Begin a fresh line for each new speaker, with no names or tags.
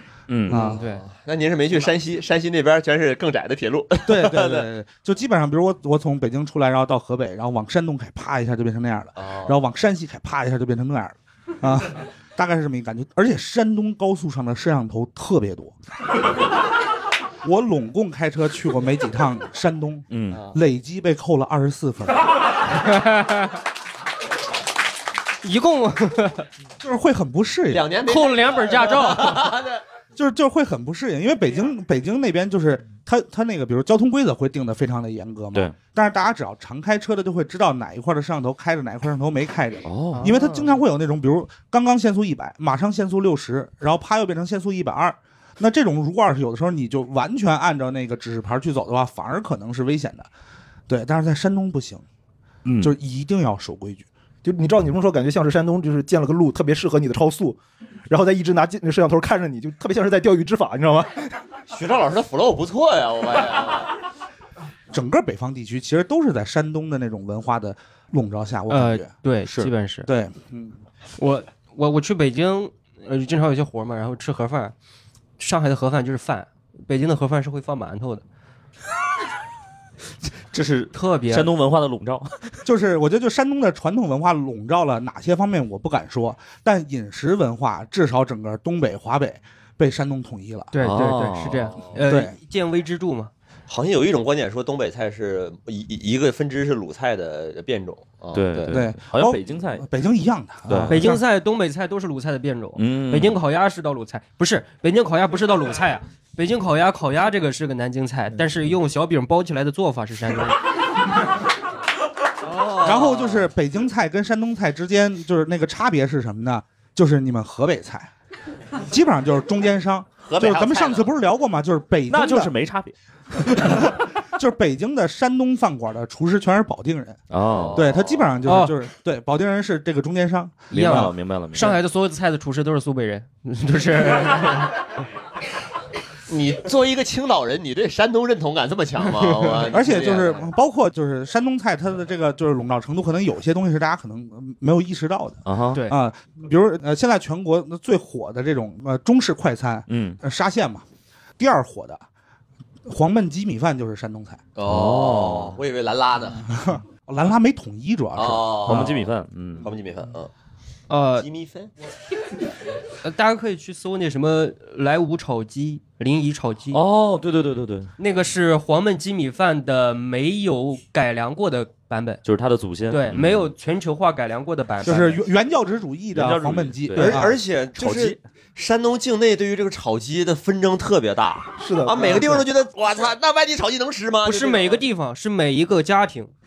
嗯
啊，
对，
那您是没去山西？山西那边全是更窄的铁路。
对 对对对，对，就基本上，比如我我从北京出来，然后到河北，然后往山东开，啪一下就变成那样了，然后往山西开，啪一下就变成那样了，啊，大概是这么一个感觉。而且山东高速上的摄像头特别多，我拢共开车去过没几趟山东，
嗯，
累计被扣了二十四分。
一共
就是会很不适应，
两年
扣了两本驾照，
啊
就是就是会很不适应，因为北京北京那边就是它它那个，比如交通规则会定的非常的严格嘛。
对。
但是大家只要常开车的，就会知道哪一块的摄像头开着，哪一块摄像头没开着。
哦
因为它经常会有那种，比如刚刚限速一百，马上限速六十，然后啪又变成限速一百二。那这种如果要是有的时候你就完全按照那个指示牌去走的话，反而可能是危险的。对，但是在山东不行，
嗯
就是一定要守规矩。
就你知道，你这么说感觉像是山东，就是建了个路，特别适合你的超速，然后再一直拿近摄像头看着你，就特别像是在钓鱼执法，你知道吗？
徐照老师的 flow 不错呀，我发现。啊
整个北方地区其实都是在山东的那种文化的笼罩下，我感
呃
觉、，
对，
是
基本是。
对，嗯，
我我我去北京，呃，经常有些活嘛，然后吃盒饭。上海的盒饭就是饭，北京的盒饭是会放馒头的，
这是
特别
山东文化的笼 罩。
就是我觉得就山东的传统文化笼罩了哪些方面我不敢说，但饮食文化至少整个东北、华北被山东统一了。
对对
哦
对，是这样。呃
对，
见微知著嘛。
好像有一种观点说东北菜是一一一个分支是鲁菜的变种啊。
对
对，
好像北京菜
包 北京一样的，
对
啊
北京菜、东北菜都是鲁菜的变种。
嗯
北京烤鸭是道鲁菜，不是北京烤鸭不是道鲁菜啊。北京烤鸭，烤鸭这个是个南京菜，但是用小饼包起来的做法是山东。
然后就是北京菜跟山东菜之间就是那个差别是什么呢？就是你们河北 菜，基本上就是中间商。
河
就
北
是
还有
咱们
菜
上
呢
次不是聊过吗？就是北京的
那就是没差别
就是北京的山东饭馆的厨师全是保定人，
哦
对他基本上就是、
哦
就是对保定人是这个中间商，
一样
明白
的
了，明白了，明白了
上海的所有的菜的厨师都是苏北人，就是
你作为一个青岛人，你对山东认同感这么强 吗？
啊
我
而且就是包括就是山东菜它的这个就是笼罩程度，可能有些东西是大家可能呃没有意识到的
啊哈，
对
啊、比如呃现在全国最火的这种呃中式快餐，
嗯
呃沙县嘛，第二火的黄焖鸡米饭就是山东菜，
哦，我以为兰拉呢。
兰拉没统一主要是，
哦，
黄焖鸡米饭，嗯，
黄焖鸡米饭，嗯，
呃，
米粉，
呃，大家可以去搜那什么莱芜炒鸡、临沂炒鸡。
哦，对对对对对，
那个是黄焖鸡米饭的没有改良过的版本，
就是他的祖先
对，
嗯
没有全球化改良过的版本，
就是原原教旨主义的黄焖鸡，
而
啊
而且 就是山东境内对于这个炒鸡的纷争特别大，
是
啊，每个地方都觉 得我操，那外地炒鸡能吃吗？
不
就是这
每个地方，是每一个 家庭